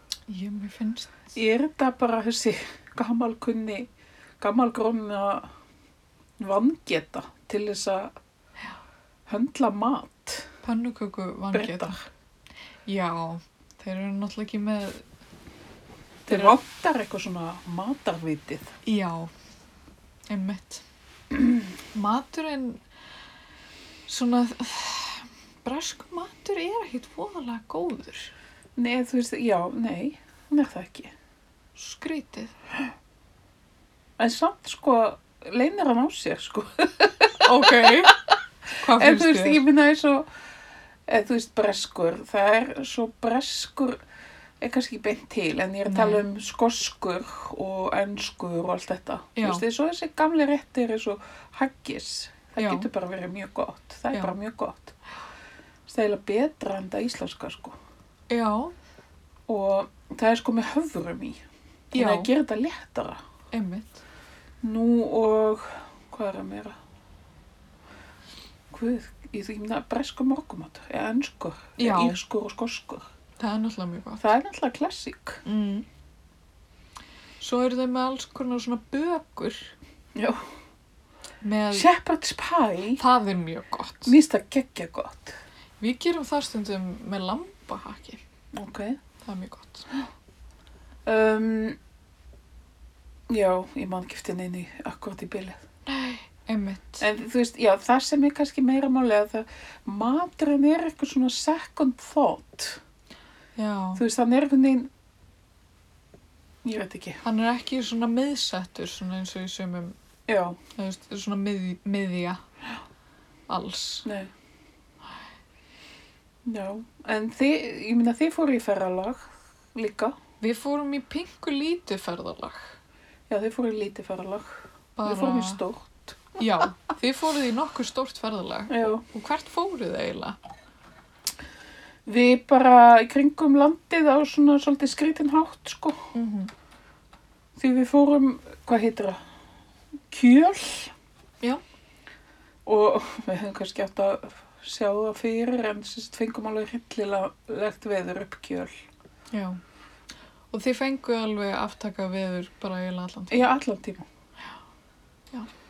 ég mér finnst Er þetta bara þessi gamalkunni, gamalgrónna vangeta til þess að höndla mat? pannuköku vangeta Bretar. Já, þeir eru náttúrulega ekki með, Þeir vantar eitthvað svona matarvitið. já, einmitt. Maturinn, svona, bresk matur er ekkit voðalega góður, Nei, þú veist, já, nei, hann er það ekki. skrítið. En samt sko, leynir hann á sér sko. Ok, hvað En þú finnst veist, þér? ég minna eins og, eða þú veist, breskur, það er svo breskur, er kannski ekki beint til, en ég er að tala um skoskur og ennskur og allt þetta. Já. Þú veist, eins og þessi gamli réttir eins og haggis, það Já. getur bara verið mjög gott, það er Já. bara mjög gott. Það er eiginlega betra en það íslenska sko. Já, Og það er sko með höfrum í, þannig já, að gera þetta léttara. einmitt. Nú og, hvað er að meira? Hvað, ég þú ekki minna, breskur morgumat, eða ennskur, eða Já. írskur og skoskur. Það er náttúrulega mjög gott. Það er náttúrulega klassík. Mm. Svo eru þeir með alls konar svona bökur Já. með, Shepherd's pie, það er mjög gott. minnst það geggja gott. Við gerum það stundum með lambahakki, Ok. það er mjög gott. Um, já, ég man ekki eftir neinu akkurat í bylið. Einmitt. En þú veist, já, það sem er kannski meira máli að það, maturinn er eitthvað svona second thought. Já, Þú veist, þannig er einhvern veginn, ég veit ekki, hann er ekki svona miðsettur svona eins og í sömum, já, þú veist, svona mið, miðja alls. nei. Já, en þið, ég meina þið fóru í ferralag líka. Við fórum í pingu lítið ferðalag. Já, þið fóru í lítið ferralag. Við fórum í stórt. Já, þið fóruð í nokkuð stórt ferðalag. Já. Og hvert fóruð þið eiginlega? Við bara í kringum landið á svona svolítið skrítin hátt, sko. Mm Því við fórum, hvað heitir það? Kjöl. Já. Og við höfum kannski átt að sjá það fyrir en sérst fengum alveg hryllilegt veður upp kjöl. Já. Og þið fenguð alveg aftaka veður bara eiginlega allan tíma. Já, allan tíma. Já.